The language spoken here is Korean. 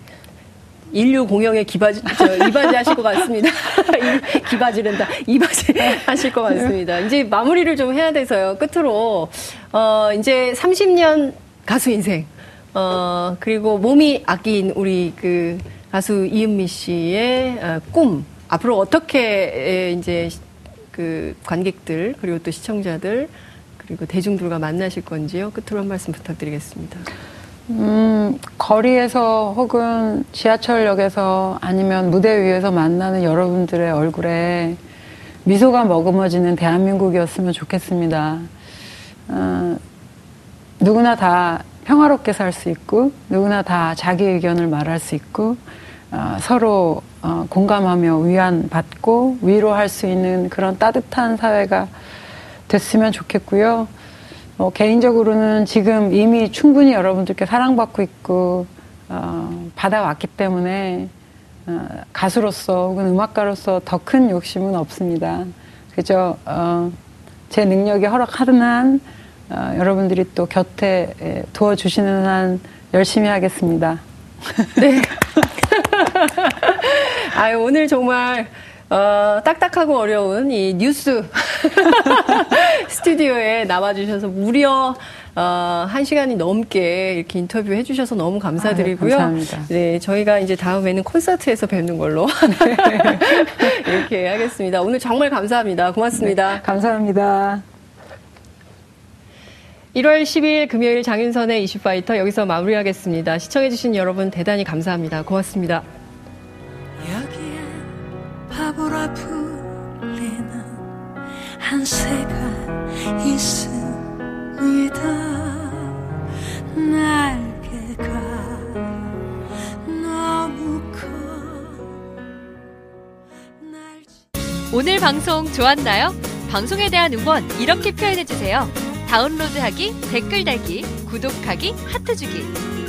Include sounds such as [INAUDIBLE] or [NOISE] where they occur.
인류 공영에 기바지, 저, 이바지 하실 것 같습니다. [LAUGHS] 기바지른다. 이바지 [LAUGHS] 하실 것 같습니다. 이제 마무리를 좀 해야 돼서요. 끝으로, 어, 이제 30년 가수 인생, 어, 그리고 몸이 아낀 우리 그 가수 이은미 씨의 어, 꿈, 앞으로 어떻게 이제 그 관객들, 그리고 또 시청자들, 그리고 대중들과 만나실 건지요. 끝으로 한 말씀 부탁드리겠습니다. 음, 거리에서 혹은 지하철역에서 아니면 무대 위에서 만나는 여러분들의 얼굴에 미소가 머금어지는 대한민국이었으면 좋겠습니다. 어, 누구나 다 평화롭게 살 수 있고, 누구나 다 자기 의견을 말할 수 있고, 어, 서로 어, 공감하며 위안받고 위로할 수 있는 그런 따뜻한 사회가 됐으면 좋겠고요. 뭐 개인적으로는 지금 이미 충분히 여러분들께 사랑받고 있고 어, 받아왔기 때문에 어, 가수로서 혹은 음악가로서 더 큰 욕심은 없습니다. 그저 어, 제 능력이 허락하는 한 어, 여러분들이 또 곁에 도와주시는 한 열심히 하겠습니다. 네. [LAUGHS] 아 오늘 정말 어, 딱딱하고 어려운 이 뉴스 [LAUGHS] 스튜디오에 남아주셔서 무려 어, 한 시간이 넘게 이렇게 인터뷰 해주셔서 너무 감사드리고요. 아유, 감사합니다. 네, 저희가 이제 다음에는 콘서트에서 뵙는 걸로 [LAUGHS] 이렇게 하겠습니다. 오늘 정말 감사합니다. 고맙습니다. 네, 감사합니다. 1월 10일 금요일 장윤선의 이슈파이터 여기서 마무리하겠습니다. 시청해주신 여러분 대단히 감사합니다. 고맙습니다. 바보라 불리는 한새가 있습니다. 날개가 너무 커. 오늘 방송 좋았나요? 방송에 대한 응원 이렇게 표현해주세요. 다운로드하기, 댓글 달기, 구독하기, 하트 주기.